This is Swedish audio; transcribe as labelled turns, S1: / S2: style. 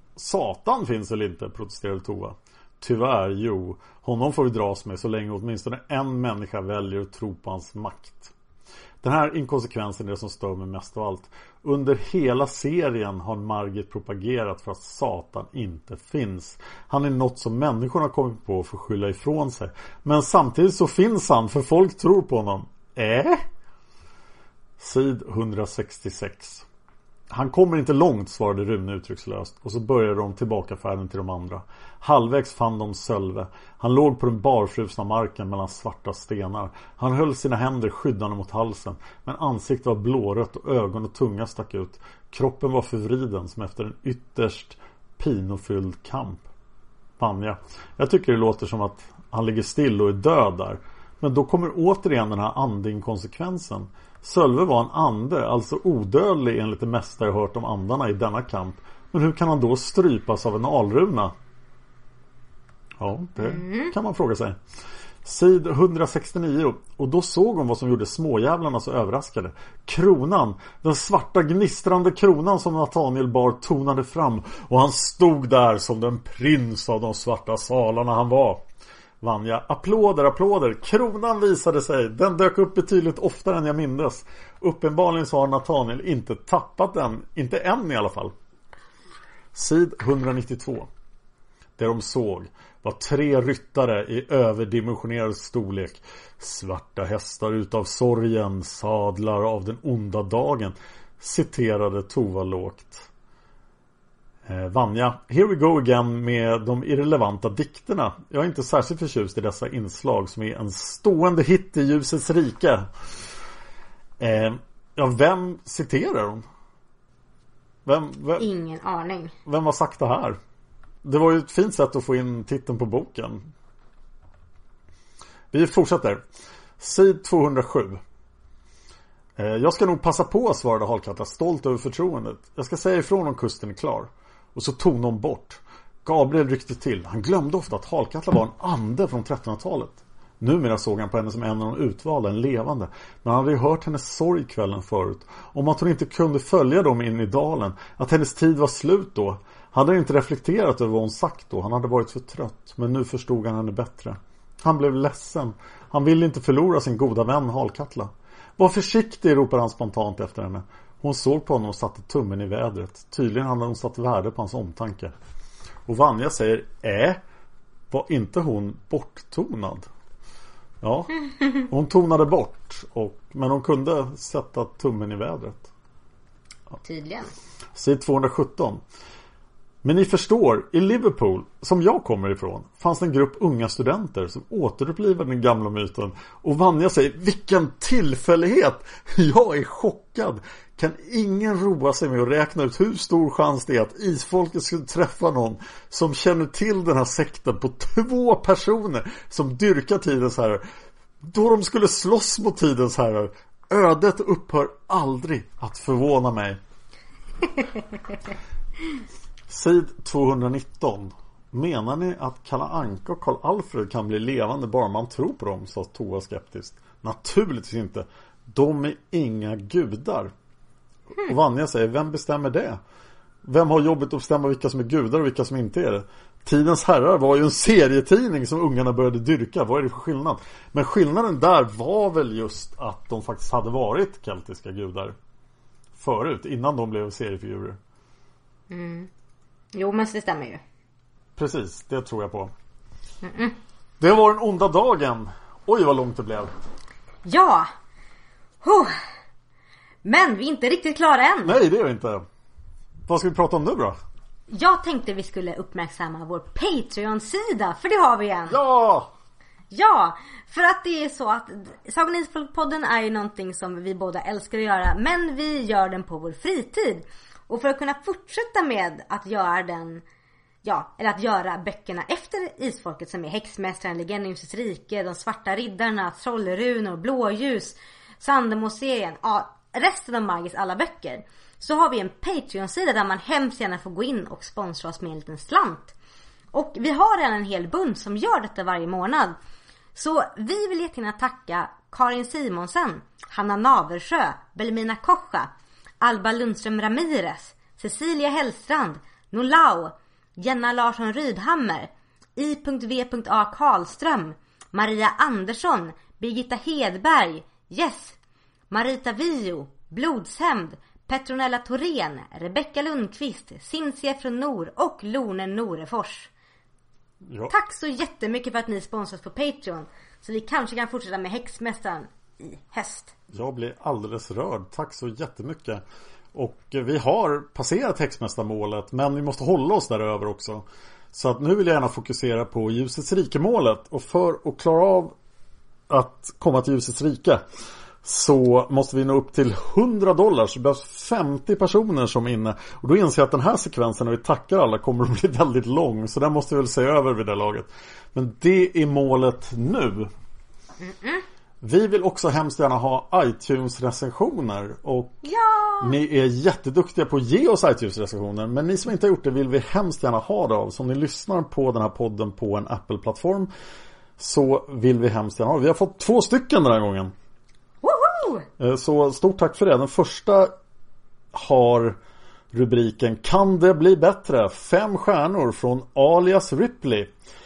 S1: Satan finns väl inte? protesterade Tova. Tyvärr, jo. Honom får vi dras med så länge åtminstone en människa väljer att tro på hans makt. Den här inkonsekvensen är det som stör mig mest av allt. Under hela serien har Margit propagerat för att Satan inte finns. Han är något som människorna kommit på för att skylla ifrån sig. Men samtidigt så finns han för folk tror på honom. Äh? Sid 166 han kommer inte långt svarade Rune uttryckslöst och så började de tillbakafärden till de andra. Halvvägs fann de Sölve. Han låg på den barfrusna marken mellan svarta stenar. Han höll sina händer skyddande mot halsen. Men ansiktet var blårött och ögon och tunga stack ut. Kroppen var förvriden som efter en ytterst pinofylld kamp. Vanja. Jag tycker det låter som att han ligger still och är död där. Men då kommer återigen den här andinkonsekvensen. Sölve var en ande, alltså odödlig enligt det mesta jag hört om andarna i denna kamp. Men hur kan han då strypas av en alruna? Ja, det mm. kan man fråga sig. Sid 169 och då såg hon vad som gjorde småjävlarna så överraskade. Kronan, den svarta gnistrande kronan som Nathaniel bar tonade fram och han stod där som den prins av de svarta salarna han var. Vanja. Applåder, applåder. Kronan visade sig. Den dök upp betydligt oftare än jag mindes. Uppenbarligen så har Nathaniel inte tappat den. Inte än i alla fall. Sid 192. Det de såg var tre ryttare i överdimensionerad storlek. Svarta hästar utav sorgen, sadlar av den onda dagen. Citerade Tova lågt. Eh, Vanja, here we go again med de irrelevanta dikterna. Jag är inte särskilt förtjust i dessa inslag som är en stående hit i ljusets rike. Eh, ja, vem citerar hon?
S2: Vem, vem, Ingen aning.
S1: Vem har sagt det här? Det var ju ett fint sätt att få in titeln på boken. Vi fortsätter. Sid 207. Eh, jag ska nog passa på, svarade Halkatta stolt över förtroendet. Jag ska säga ifrån om kusten är klar. Och så tog någon bort. Gabriel ryckte till. Han glömde ofta att Halkatla var en ande från 1300-talet. Numera såg han på henne som en av de utvalda, en levande. Men han hade ju hört hennes sorg kvällen förut. Om att hon inte kunde följa dem in i dalen. Att hennes tid var slut då. Han hade inte reflekterat över vad hon sagt då. Han hade varit för trött. Men nu förstod han henne bättre. Han blev ledsen. Han ville inte förlora sin goda vän Halkatla. Var försiktig, ropade han spontant efter henne. Hon såg på honom och satte tummen i vädret. Tydligen hade hon satt värde på hans omtanke. Och Vanja säger Äh, var inte hon borttonad? Ja, hon tonade bort. Och, men hon kunde sätta tummen i vädret.
S2: Ja. Tydligen.
S1: Sid 217. Men ni förstår, i Liverpool, som jag kommer ifrån, fanns det en grupp unga studenter som återupplivade den gamla myten. Och Vanja säger, vilken tillfällighet! Jag är chockad. Kan ingen roa sig med att räkna ut hur stor chans det är att isfolket skulle träffa någon som känner till den här sekten på två personer som dyrkar tidens herrar. Då de skulle slåss mot tidens herrar. Ödet upphör aldrig att förvåna mig. Sid 219 Menar ni att Kalle Anka och Karl Alfred kan bli levande bara man tror på dem? sa Tova skeptiskt. Naturligtvis inte. De är inga gudar. Och Vanja säger, vem bestämmer det? Vem har jobbet att bestämma vilka som är gudar och vilka som inte är det? Tidens herrar var ju en serietidning som ungarna började dyrka. Vad är det för skillnad? Men skillnaden där var väl just att de faktiskt hade varit keltiska gudar. Förut, innan de blev seriefigurer.
S2: Mm. Jo men det stämmer ju.
S1: Precis, det tror jag på. Det var den onda dagen. Oj vad långt det blev.
S2: Ja! Huh. Men vi är inte riktigt klara än.
S1: Nej, det är vi inte. Vad ska vi prata om nu då?
S2: Jag tänkte vi skulle uppmärksamma vår Patreon-sida, för det har vi en.
S1: Ja!
S2: Ja, för att det är så att Sagan Isfolk-podden är ju någonting som vi båda älskar att göra, men vi gör den på vår fritid. Och för att kunna fortsätta med att göra den, ja, eller att göra böckerna efter Isfolket som är Häxmästaren, Legendens rike, De svarta riddarna, Trollrunor, Blåljus, Sandemo-serien, ja, resten av Margits alla böcker. Så har vi en Patreon-sida där man hemskt gärna får gå in och sponsra oss med en liten slant. Och vi har redan en hel bunt som gör detta varje månad. Så vi vill jättegärna tacka Karin Simonsen, Hanna Naversjö, Belmina Kocha, Alba Lundström Ramirez, Cecilia Hellstrand, Nolau, Jenna Larsson Rydhammer, I.V.A. Karlström, Maria Andersson, Birgitta Hedberg, Jess, Marita Vio, Blodshämnd, Petronella Thorén, Rebecka Lundqvist, Cinzia från Nor och Lone Norefors.
S1: Ja.
S2: Tack så jättemycket för att ni sponsras på Patreon. Så vi kanske kan fortsätta med Häxmästaren i höst.
S1: Jag blir alldeles rörd. Tack så jättemycket. Och vi har passerat häxmästarmålet men vi måste hålla oss där över också. Så att nu vill jag gärna fokusera på ljusets rike-målet. Och för att klara av att komma till ljusets rike så måste vi nå upp till 100 dollar så det behövs 50 personer som är inne. Och då inser jag att den här sekvensen när vi tackar alla kommer att bli väldigt lång. Så den måste vi väl se över vid det laget. Men det är målet nu. Vi vill också hemskt gärna ha iTunes-recensioner och
S2: Ja!
S1: ni är jätteduktiga på att ge oss iTunes-recensioner men ni som inte har gjort det vill vi hemskt gärna ha det av. Så om ni lyssnar på den här podden på en Apple-plattform så vill vi hemskt gärna ha det. Vi har fått två stycken den här gången.
S2: Woho!
S1: Eh, Så stort tack för det. Den första har rubriken Kan det bli bättre? Fem stjärnor från alias Ripley.